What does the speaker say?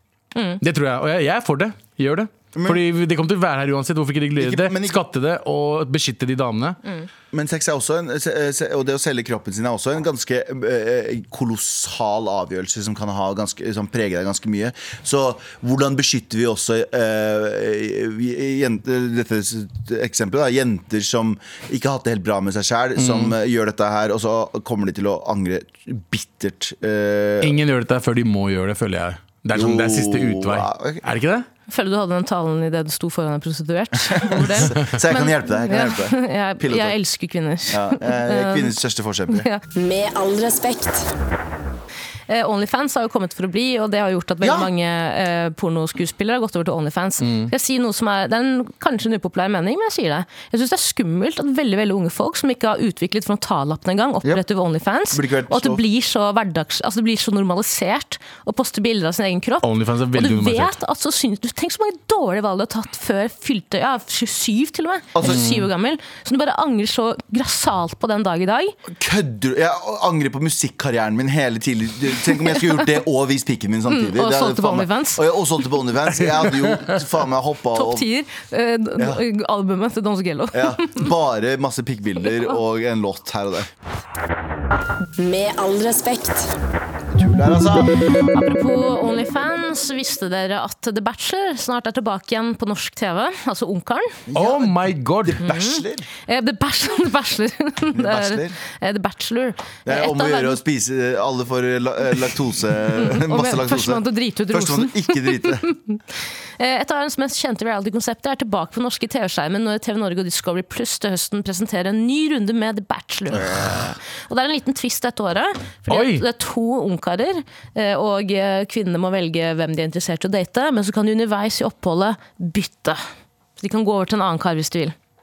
Mm. Det tror jeg. Og jeg, jeg er for det. Gjør det. fordi det kommer til å være her uansett. Hvorfor ikke regulere Ikke- men det? ikke- Skatte det og beskytte de damene. Mm. Men sex er også en, se- se- og det å selge kroppen sin er også en ganske eh, kolossal avgjørelse som kan ha ganske, som preger deg ganske mye. Så hvordan beskytter vi også eh, vi- jenter, dette s- eksempelet, da, jenter som ikke har hatt det helt bra med seg sjæl, som eh, gjør dette her, og så kommer de til å angre bittert. eh, Ingen gjør dette før de må gjøre det, føler jeg. Det er, sånn, det er siste Jo, utvei. ja, ok. Er det ikke det? Føler du hadde den talen idet du sto foran en prostituert? God del. så jeg kan hjelpe deg. Jeg kan hjelpe deg. jeg, Pilot, da. jeg elsker kvinner. Ja, jeg er kvinnens største forkjemper. Med all respekt. Eh, Onlyfans har jo kommet for å bli, og det har gjort at veldig Ja. Mm. mange eh, pornoskuespillere har gått over til Onlyfans. Skal jeg si noe som er, Det er en, kanskje en upopulær mening, men jeg sier det. Jeg syns det er skummelt at veldig veldig unge folk som ikke har utviklet frontallappen engang, oppretter Onlyfans. Burde ikke vært Og at det lov. blir så hverdags, altså det blir så normalisert å poste bilder av sin egen kropp. Onlyfans er Og veldig du normalisert. vet at så syns du Tenk så mange dårlige valg du har tatt før fylte ja, 27, til og med. Altså- 27 år gammel. Som du bare angrer så grassat på den dag i dag. Kødder du? Jeg angrer på musikkarrieren min hele tidlig. Tenk om jeg skulle gjort det og vist pikken min samtidig. Mm, og Det hadde solgt det faen på meg- OnlyFans. Og jeg, og solgte på OnlyFans. Jeg hadde jo faen meg hoppa Topp og tier. Eh, d- d- Albumet til Don Zugello. ja, Bare masse pikkbilder og en låt her og der. Mm. Med all respekt. Der, altså. Apropos Onlyfans, visste dere at The Bachelor snart er tilbake igjen på norsk TV? Altså Ungkaren. Mm. Oh my god! Bachelor. Eh, The Bachelor. The Bachelor. Det er- Bachelor? eh, The Bachelor. Det Et er om av å gjøre å verdens- Mm, spise eh, Alle får la- laktose. Masse om- laktose. førstemann til å drite ut Førstemann til ikke drite. eh, Et av verdens mest kjente reality-konsepter er tilbake på norske TV-skjermen når TV Norge og Discovery Pluss til høsten presenterer en ny runde med The Bachelor. Og det er en liten twist dette året. Oi! Fordi at det er to ungkarer, eh, og eh, kvinnene må velge hvem de er interessert i å date. Men så kan de underveis i oppholdet bytte. Så de kan gå over til en annen kar hvis de vil.